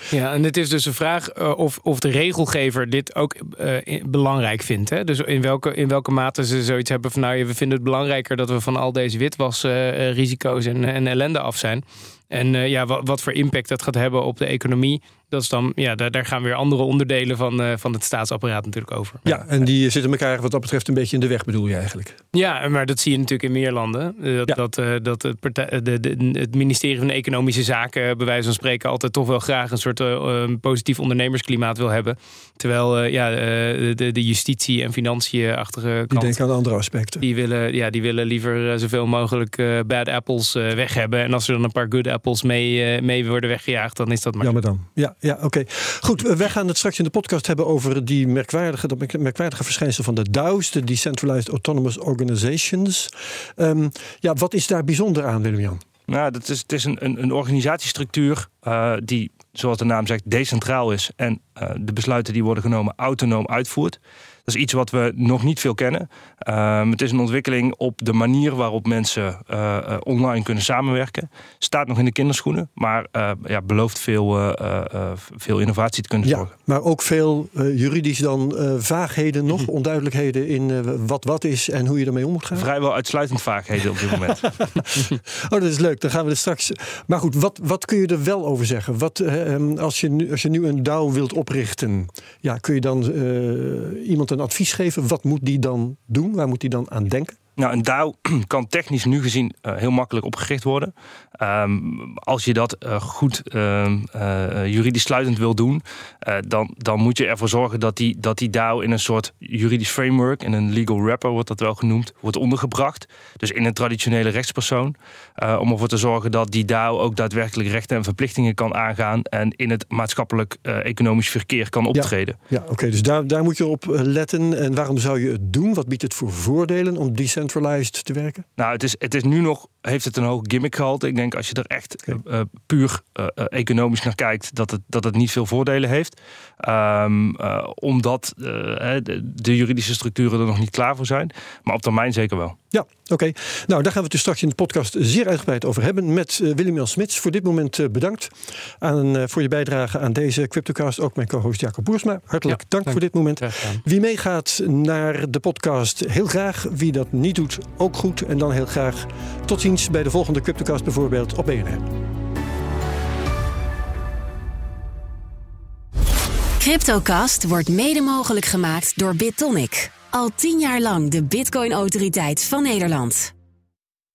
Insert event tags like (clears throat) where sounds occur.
ja, en het is dus een vraag uh, of, of de regelgever dit ook uh, belangrijk vindt. Hè? Dus in welke, in welke mate ze zoiets hebben van nou, we vinden het belangrijker dat we van al deze witwasrisico's en, en ellende af zijn. En ja, wat, wat, voor impact dat gaat hebben op de economie. Dat is dan, ja, daar, daar gaan weer andere onderdelen van, uh, van het staatsapparaat natuurlijk over. Ja, en die zitten elkaar wat dat betreft een beetje in de weg, bedoel je eigenlijk? Ja, maar dat zie je natuurlijk in meer landen. Uh, dat, ja. dat, dat het, partij, de, de, het ministerie van Economische Zaken, bij wijze van spreken, altijd toch wel graag een soort positief ondernemersklimaat wil hebben. Terwijl ja, de, de justitie en financiën-achtige kant. Die denken aan andere aspecten. Die willen, ja, die willen liever zoveel mogelijk bad apples weg hebben. En als er dan een paar good apples mee, mee worden weggejaagd, dan is dat maar. Jammer dan. Ja, ja oké. Goed, wij gaan het straks in de podcast hebben over die merkwaardige, dat merkwaardige verschijnsel van de DAO's, de Decentralized Autonomous Organizations. Um, ja, wat is daar bijzonder aan, Willem-Jan? Nou, dat is, het is een, een, een organisatiestructuur uh, die, zoals de naam zegt, decentraal is en uh, de besluiten die worden genomen autonoom uitvoert. Dat is iets wat we nog niet veel kennen. Um, het is een ontwikkeling op de manier waarop mensen uh, uh, online kunnen samenwerken. Staat nog in de kinderschoenen, maar uh, ja, belooft veel, veel innovatie te kunnen ja, zorgen. Maar ook veel juridisch dan vaagheden nog, (laughs) onduidelijkheden in wat wat is en hoe je ermee om moet gaan? Vrijwel uitsluitend vaagheden op dit moment. (laughs) oh, dat is leuk. Dan gaan we er straks. Maar goed, wat, wat kun je er wel over zeggen? Wat, ehm, als, je nu, als je nu een DAO wilt oprichten, ja, kun je dan iemand een advies geven? Wat moet die dan doen? Waar moet hij dan aan denken? Nou, een DAO (clears throat) kan technisch nu gezien uh, heel makkelijk opgericht worden. Um, als je dat uh, goed uh, juridisch sluitend wil doen, dan, dan moet je ervoor zorgen dat die, dat die DAO in een soort juridisch framework, in een legal wrapper wordt dat wel genoemd, wordt ondergebracht. Dus in een traditionele rechtspersoon. om ervoor te zorgen dat die DAO ook daadwerkelijk rechten en verplichtingen kan aangaan en in het maatschappelijk-economisch verkeer kan optreden. Ja, ja oké. dus daar, daar moet je op letten. En waarom zou je het doen? Wat biedt het voor voordelen om die decentralized te werken? Nou, het is, het is nu nog, heeft het een hoog gimmick gehalte. Ik denk als je er echt okay. uh, puur uh, economisch naar kijkt, dat het, dat het niet veel voordelen heeft. Um, uh, omdat de, de, juridische structuren er nog niet klaar voor zijn. Maar op termijn zeker wel. Ja, oké. Okay. Nou, daar gaan we het dus straks in de podcast zeer uitgebreid over hebben. Met Willem-Jan Smits. Voor dit moment bedankt aan, voor je bijdrage aan deze Cryptocast. Ook mijn co-host Jacob Boersma. Hartelijk ja, dank, dank, voor dit moment. Wie meegaat naar de podcast, heel graag. Wie dat niet doet, ook goed. En dan heel graag tot ziens bij de volgende Cryptocast bijvoorbeeld op BNR. Cryptocast wordt mede mogelijk gemaakt door BitTonic. Al tien jaar lang de Bitcoin-autoriteit van Nederland.